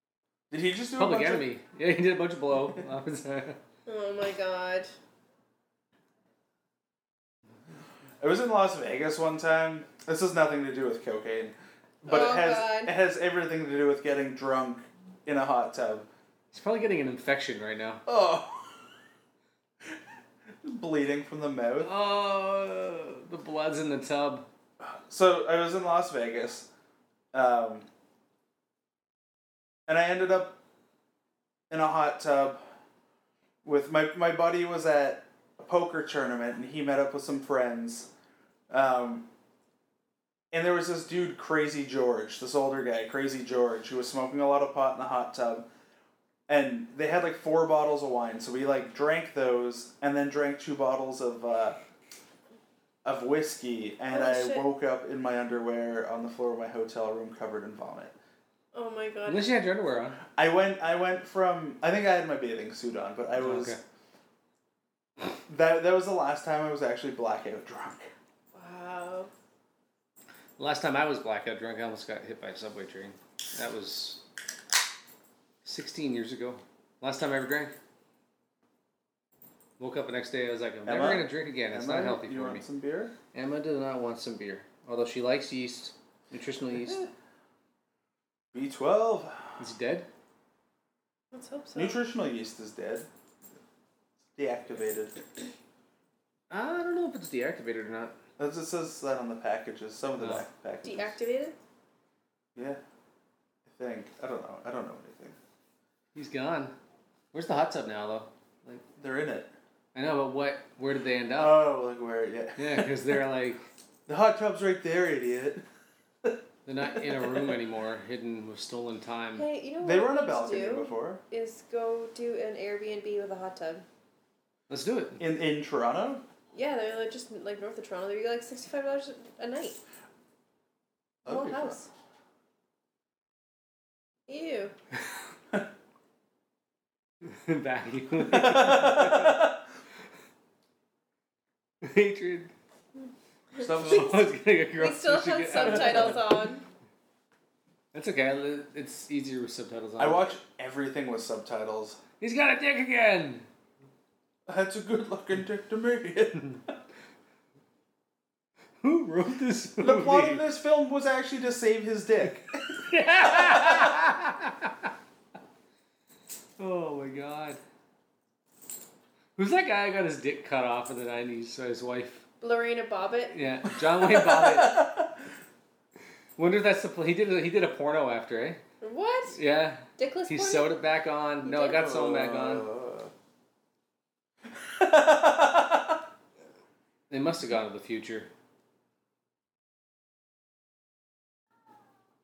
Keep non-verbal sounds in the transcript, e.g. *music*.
Did he just do a Public bunch of- Enemy? Yeah, he did a bunch of blow. *laughs* uh, Oh my god. I was in Las Vegas one time. This has nothing to do with cocaine, but Oh, it has God. it has everything to do with getting drunk in a hot tub. He's probably getting an infection right now. Oh, *laughs* bleeding from the mouth. Oh, the blood's in the tub. So I was in Las Vegas, um, and I ended up in a hot tub with my my buddy was at a poker tournament and he met up with some friends, um, and there was this dude Crazy George, this older guy Crazy George, who was smoking a lot of pot in the hot tub. And they had like four bottles of wine, so we like drank those, and then drank two bottles of uh, of whiskey, and Holy I shit. woke up in my underwear on the floor of my hotel room, covered in vomit. Oh my god. Unless you had your underwear on. I went. I went from. I think I had my bathing suit on, but I was. That that was the last time I was actually blackout drunk. Wow. Last time I was blackout drunk, I almost got hit by a subway train. That was 16 years ago. Last time I ever drank. Woke up the next day, I was like, I'm never Emma? going to drink again. It's Emma, not healthy you for want me. Some beer. Emma does not want some beer, although she likes yeast, nutritional *laughs* yeast. B twelve. Is it dead? Let's hope so. Nutritional yeast is dead. Deactivated. I don't know if it's deactivated or not. That's, it says that on the packages. Some of the Oh. back packages. Deactivated? yeah. I think. I don't know. I don't know anything. He's gone. Where's the hot tub now, though? Like they're in it. I know, but what? Where did they end up? Oh, like where? Yeah. Yeah, *laughs* because they're like the hot tub's right there, idiot. they're not in a room anymore, hidden with stolen time. Hey, you know They what were on a we need to balcony do before. Is go do an Airbnb with a hot tub. Let's do it *laughs* in in Toronto. Yeah, they're like just like north of Toronto. They're like sixty five dollars a night. That'd Whole be fun. house. Ew. Value. *laughs* Hatred. *laughs* I was gonna get We gross. still should have get- subtitles on. *laughs* That's okay. It's easier with subtitles on. I watch everything with subtitles. He's got a dick again. That's a good looking dick *laughs* to me. Who wrote this *laughs* The plot of this film was actually to save his dick. *laughs* Oh my god. Who's that guy who got his dick cut off in the 90s by his wife? Lorena Bobbitt. Yeah, John Wayne Bobbitt. Wonder if that's the pl- he did. A, he did a porno after, eh? What? Yeah. Dickless He porno? sewed it back on. No, it got sewn back on. They must have gone to the future.